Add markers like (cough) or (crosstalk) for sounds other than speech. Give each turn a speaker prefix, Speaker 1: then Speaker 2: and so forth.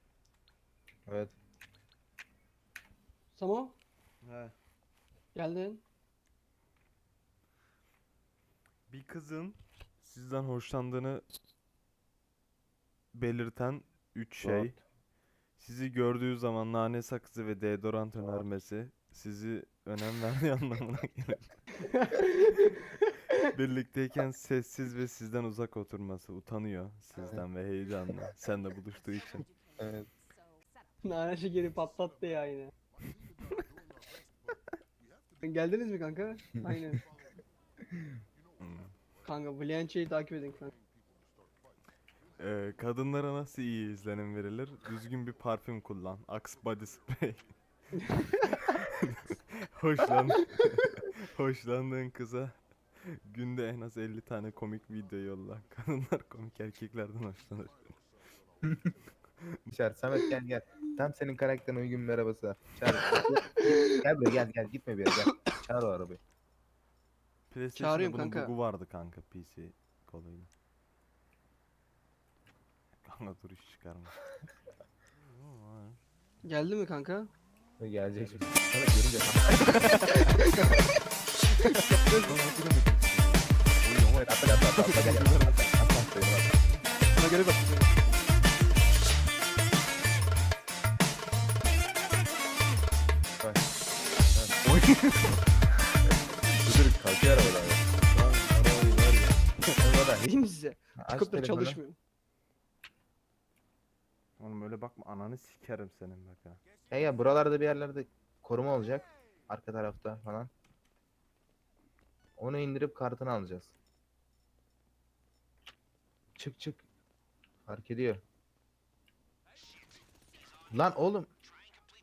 Speaker 1: Evet.
Speaker 2: Samo
Speaker 3: He.
Speaker 2: geldin.
Speaker 3: Bir kızın sizden hoşlandığını belirten 3 şey. Sizi gördüğü zaman nane sakızı ve deodorant önermesi sizi önem verdiği (laughs) anlamına gelir. (laughs) Birlikteyken sessiz ve sizden uzak oturması, utanıyor sizden ve heyecanlı. Senle buluştuğu için.
Speaker 1: Evet. (laughs)
Speaker 2: Nane şekeri patlattı ya yine. (laughs) Geldiniz mi kanka? (laughs) Aynen. Kanka Valiant'ı takip edin kanka.
Speaker 3: Ee, kadınlara nasıl iyi izlenim verilir? Düzgün bir parfüm kullan. Axe Body Spray. Hoşlan Hoşlandığın kıza günde en az 50 tane komik video yolla. Kadınlar komik erkeklerden hoşlanır.
Speaker 1: Çağır Samet gel gel. Tam senin karakterine uygun bir arabası var. Çağır. gel buraya gel gel gitme bir yere gel. Çağır o arabayı.
Speaker 3: PlayStation'da
Speaker 2: Çağırıyorum
Speaker 3: bunun
Speaker 2: kanka.
Speaker 3: bug'u vardı kanka PC koluyla. Kanka dur iş çıkarma.
Speaker 2: Geldi mi kanka?
Speaker 1: Dur, Gelecek şimdi. Samet görünce. Uyuyor mu? Atla atla atla atla gel gel. Atla, atla, atla.
Speaker 2: Buna göre. Bak.
Speaker 1: Dur kalkıyor
Speaker 3: ya.
Speaker 1: Arabada.
Speaker 2: Diyeyim mi size?
Speaker 1: Aç
Speaker 2: Çıkıp da
Speaker 1: telefonu.
Speaker 2: çalışmıyor.
Speaker 3: Oğlum öyle bakma ananı sikerim senin bak ha.
Speaker 1: Ya ya buralarda bir yerlerde koruma olacak. Arka tarafta falan. Onu indirip kartını alacağız. Çık çık. Fark ediyor. Lan oğlum.